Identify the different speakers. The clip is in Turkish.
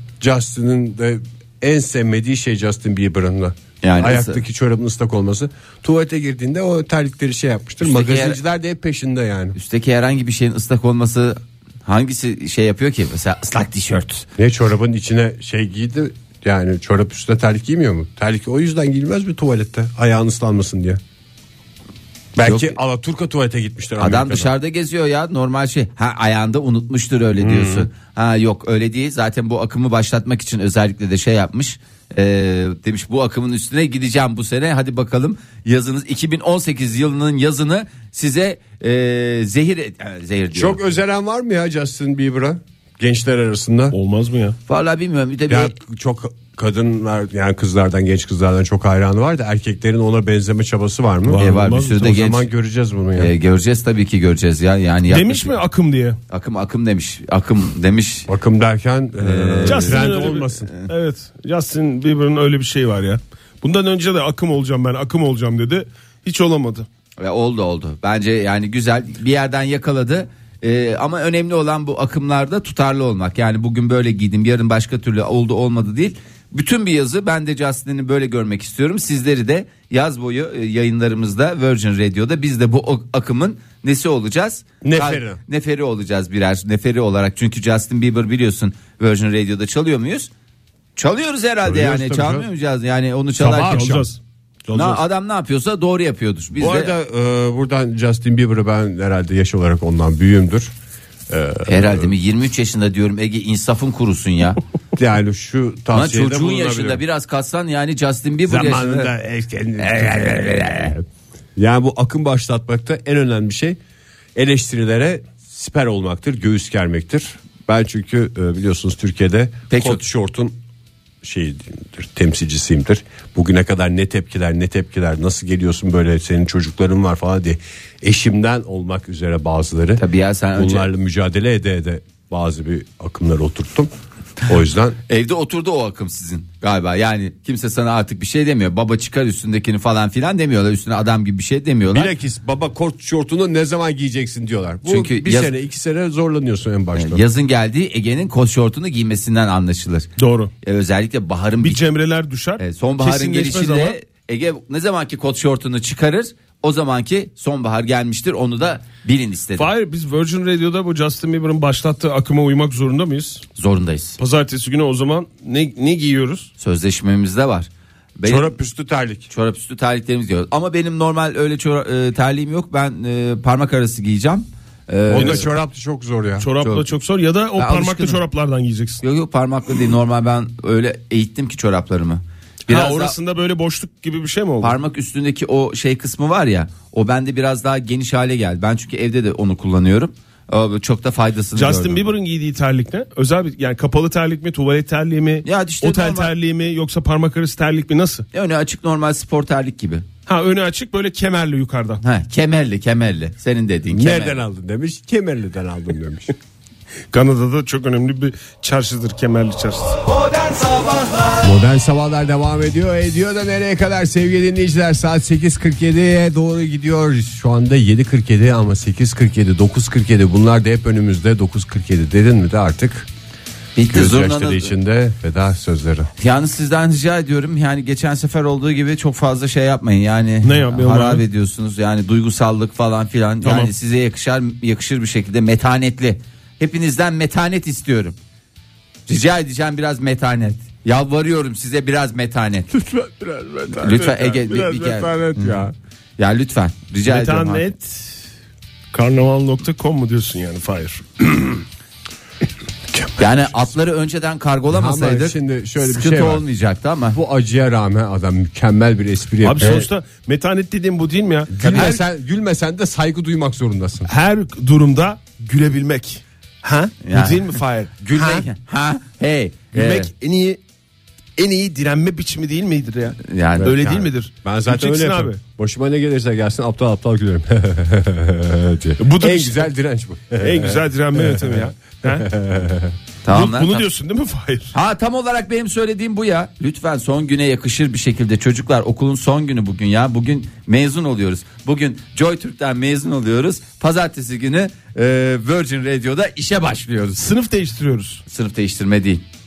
Speaker 1: Justin'in de en sevmediği şey Justin Bieber'ın da.
Speaker 2: Yani
Speaker 1: Ayaktaki çorabın ıslak olması. Tuvalete girdiğinde o terlikleri şey yapmıştır.
Speaker 2: Üstteki
Speaker 1: Magazinciler de hep peşinde yani.
Speaker 2: Üstteki herhangi bir şeyin ıslak olması hangisi şey yapıyor ki? Mesela ıslak tişört.
Speaker 1: Ne çorabın içine şey giydi yani çorap üstüne terlik giymiyor mu? Terlik o yüzden giyilmez mi tuvalette ayağın ıslanmasın diye. Belki
Speaker 2: Yok.
Speaker 1: Alaturka tuvalete gitmiştir
Speaker 2: Adam
Speaker 1: Amerika'da.
Speaker 2: dışarıda geziyor ya normal şey. Ha ayağında unutmuştur öyle diyorsun. Ha yok öyle değil. Zaten bu akımı başlatmak için özellikle de şey yapmış. Ee, demiş bu akımın üstüne gideceğim bu sene. Hadi bakalım yazınız 2018 yılının yazını size ee, zehir et- yani zehir diyorum.
Speaker 1: Çok özelen var mı ya Justin Bieber'a gençler arasında?
Speaker 3: Olmaz mı ya?
Speaker 2: Vallahi bilmiyorum. Bir de bir-
Speaker 1: Ya çok kadınlar yani kızlardan genç kızlardan çok hayranı var da erkeklerin ona benzeme çabası var mı?
Speaker 2: E, var, bir
Speaker 1: Olmaz.
Speaker 2: sürü de
Speaker 1: o
Speaker 2: genç-
Speaker 1: zaman göreceğiz bunu ya.
Speaker 2: Ee, göreceğiz tabii ki göreceğiz ya. Yani
Speaker 3: Demiş
Speaker 2: yaklaşık-
Speaker 3: mi akım diye?
Speaker 2: Akım akım demiş. Akım demiş.
Speaker 1: Bakım derken e,
Speaker 3: Justin'in
Speaker 1: trend
Speaker 3: öyle bir-
Speaker 1: olmasın.
Speaker 3: evet. Justin Bieber'ın öyle bir şey var ya. Bundan önce de akım olacağım ben akım olacağım dedi. Hiç olamadı.
Speaker 2: Ve oldu oldu. Bence yani güzel bir yerden yakaladı. Ee, ama önemli olan bu akımlarda tutarlı olmak. Yani bugün böyle giydim, yarın başka türlü oldu olmadı değil. Bütün bir yazı ben de Justin'i böyle görmek istiyorum. Sizleri de yaz boyu e, yayınlarımızda Virgin Radio'da biz de bu o- akımın nesi olacağız?
Speaker 1: Neferi.
Speaker 2: Kal- Neferi olacağız birer neferi olarak. Çünkü Justin Bieber biliyorsun Virgin Radio'da çalıyor muyuz? Çalıyoruz herhalde
Speaker 1: Çalıyoruz
Speaker 2: yani
Speaker 1: tabii
Speaker 2: çalmıyor
Speaker 1: canım.
Speaker 2: muyuz? Yani onu
Speaker 3: Sabah
Speaker 2: çalarken
Speaker 3: olacağız.
Speaker 2: Na- adam ne yapıyorsa doğru yapıyordur. Biz
Speaker 1: Bu
Speaker 2: de
Speaker 1: arada e, buradan Justin Bieber'ı ben herhalde yaş olarak ondan büyüğümdür. E,
Speaker 2: Herhalde mi 23 yaşında diyorum Ege insafın kurusun ya.
Speaker 1: Yani şu
Speaker 2: Lan
Speaker 1: tavsiyede
Speaker 2: çocuğun yaşında
Speaker 1: bulunabilirim.
Speaker 2: biraz kassan yani Justin Bieber yaşında.
Speaker 1: Yani bu akım başlatmakta en önemli şey eleştirilere siper olmaktır, göğüs germektir. Ben çünkü e, biliyorsunuz Türkiye'de
Speaker 2: Pek
Speaker 1: Pek
Speaker 2: çok-
Speaker 1: kot şortun şeydir, temsilcisiyimdir. Bugüne kadar ne tepkiler ne tepkiler nasıl geliyorsun böyle senin çocukların var falan diye. Eşimden olmak üzere bazıları.
Speaker 2: Tabii ya sen önce-
Speaker 1: Bunlarla mücadele ede ede bazı bir akımları oturttum. O yüzden
Speaker 2: Evde oturdu o akım sizin galiba. Yani kimse sana artık bir şey demiyor. Baba çıkar üstündekini falan filan demiyorlar. Üstüne adam gibi bir şey demiyorlar.
Speaker 1: bilakis baba kot şortunu ne zaman giyeceksin diyorlar. Bu
Speaker 2: Çünkü
Speaker 1: bir
Speaker 2: yaz-
Speaker 1: sene iki sene zorlanıyorsun en başta.
Speaker 2: Yazın geldiği Ege'nin kot şortunu giymesinden anlaşılır.
Speaker 3: Doğru.
Speaker 2: E, özellikle baharın
Speaker 3: Bir
Speaker 2: bit-
Speaker 3: cemreler düşer.
Speaker 2: e, sonbaharın
Speaker 3: kesinleşmez
Speaker 2: gelişiyle
Speaker 3: ama
Speaker 2: Ege ne zamanki kot şortunu çıkarır o zamanki sonbahar gelmiştir onu da bilin istedim.
Speaker 3: Fahir biz Virgin Radio'da bu Justin Bieber'ın başlattığı akıma uymak zorunda mıyız?
Speaker 2: Zorundayız.
Speaker 3: Pazartesi günü o zaman ne, ne giyiyoruz?
Speaker 2: Sözleşmemizde var. Benim-
Speaker 1: Çorap üstü terlik.
Speaker 2: Çorap üstü terliklerimiz diyor. Ama benim normal öyle çorap, e, terliğim yok. Ben e, parmak arası giyeceğim. E,
Speaker 1: Onda çorap da çok zor ya.
Speaker 3: Çorapla
Speaker 2: Çok.
Speaker 3: çok, zor ya da o
Speaker 2: Ben
Speaker 3: parmaklı
Speaker 2: alışkınım.
Speaker 3: çoraplardan giyeceksin.
Speaker 2: Yok yok parmakla değil normal ben öyle eğittim ki çoraplarımı. Biraz
Speaker 3: ha,
Speaker 2: daha
Speaker 3: orasında böyle boşluk gibi bir şey mi oldu?
Speaker 2: parmak üstündeki o şey kısmı var ya o bende biraz daha geniş hale geldi. Ben çünkü evde de onu kullanıyorum. Ee, Çok da faydasını
Speaker 3: Justin
Speaker 2: gördüm.
Speaker 3: Bieber'ın giydiği terlik ne? Özel bir yani kapalı terlik mi, tuvalet terliği mi,
Speaker 2: Ya işte
Speaker 3: otel
Speaker 2: normal-
Speaker 3: terliği mi yoksa parmak arası terlik mi nasıl?
Speaker 2: Yani E, açık normal spor terlik gibi.
Speaker 3: Ha önü açık böyle kemerli yukarıdan.
Speaker 2: Ha, kemerli kemerli senin dediğin kemerli.
Speaker 1: Nereden aldın demiş. Kemerli'den aldım demiş.
Speaker 3: Kanada'da çok önemli bir çarşıdır kemerli çarşısı.
Speaker 4: Modern Sabahlar
Speaker 1: Modern sabahlar devam ediyor. Ediyor da nereye kadar sevgili dinleyiciler? Saat 8.47'ye doğru gidiyor. Şu anda 7.47 ama 8.47, 9.47 bunlar da hep önümüzde. 9.47 dedin mi de artık
Speaker 2: Bitti
Speaker 1: gözyaşları
Speaker 2: zurnanın.
Speaker 1: içinde veda sözleri.
Speaker 2: Yani sizden rica ediyorum yani geçen sefer olduğu gibi çok fazla şey yapmayın yani
Speaker 3: Ne yapmayalım
Speaker 2: harap
Speaker 3: abi?
Speaker 2: ediyorsunuz yani duygusallık falan filan
Speaker 3: Tamam.
Speaker 2: yani size yakışar yakışır bir şekilde metanetli hepinizden metanet istiyorum rica edeceğim biraz metanet yalvarıyorum size biraz metanet
Speaker 1: Lütfen biraz metanet
Speaker 2: Lütfen Ege, bir- bir kere.
Speaker 1: ya.
Speaker 2: ya lütfen rica ediyorum abi.
Speaker 3: Metanet karnaval.com mu diyorsun yani Fahir?
Speaker 2: yani atları önceden kargolamasaydık
Speaker 1: Ama şimdi şöyle bir
Speaker 2: sıkıntı
Speaker 1: şey var.
Speaker 2: olmayacaktı ama
Speaker 1: Bu acıya rağmen adam mükemmel bir espri
Speaker 3: Abi
Speaker 1: yapıyor.
Speaker 3: sonuçta metanet dediğim bu değil mi ya? Her,
Speaker 1: Gülmesen, gülmesen de saygı duymak zorundasın.
Speaker 3: her durumda gülebilmek. Ha?
Speaker 2: Yani.
Speaker 3: Bu değil mi Fahir?
Speaker 2: gülmek ha, hey
Speaker 3: Gülmek
Speaker 2: Ee,
Speaker 3: en iyi en iyi direnme biçimi değil midir ya?
Speaker 2: yani
Speaker 3: Öyle
Speaker 1: Yani
Speaker 3: değil midir?
Speaker 1: Ben zaten öyle
Speaker 3: Güleceksin
Speaker 1: yaparım. Başıma ne gelirse gelsin aptal aptal gülerim. diye.
Speaker 3: Bu da
Speaker 1: en
Speaker 3: işte.
Speaker 1: güzel direnç bu.
Speaker 3: En güzel direnme yöntemi ya. Ha?
Speaker 2: tamam
Speaker 3: Bu- bunu
Speaker 2: lan, tamam.
Speaker 3: diyorsun değil mi Fahir?
Speaker 2: Ha tam olarak benim söylediğim bu ya. Lütfen son güne yakışır bir şekilde çocuklar okulun son günü bugün ya. Bugün mezun oluyoruz. Bugün Joy Türk'ten mezun oluyoruz. Pazartesi günü e, Virgin Radio'da işe başlıyoruz.
Speaker 3: Sınıf değiştiriyoruz.
Speaker 2: Sınıf değiştirme değil.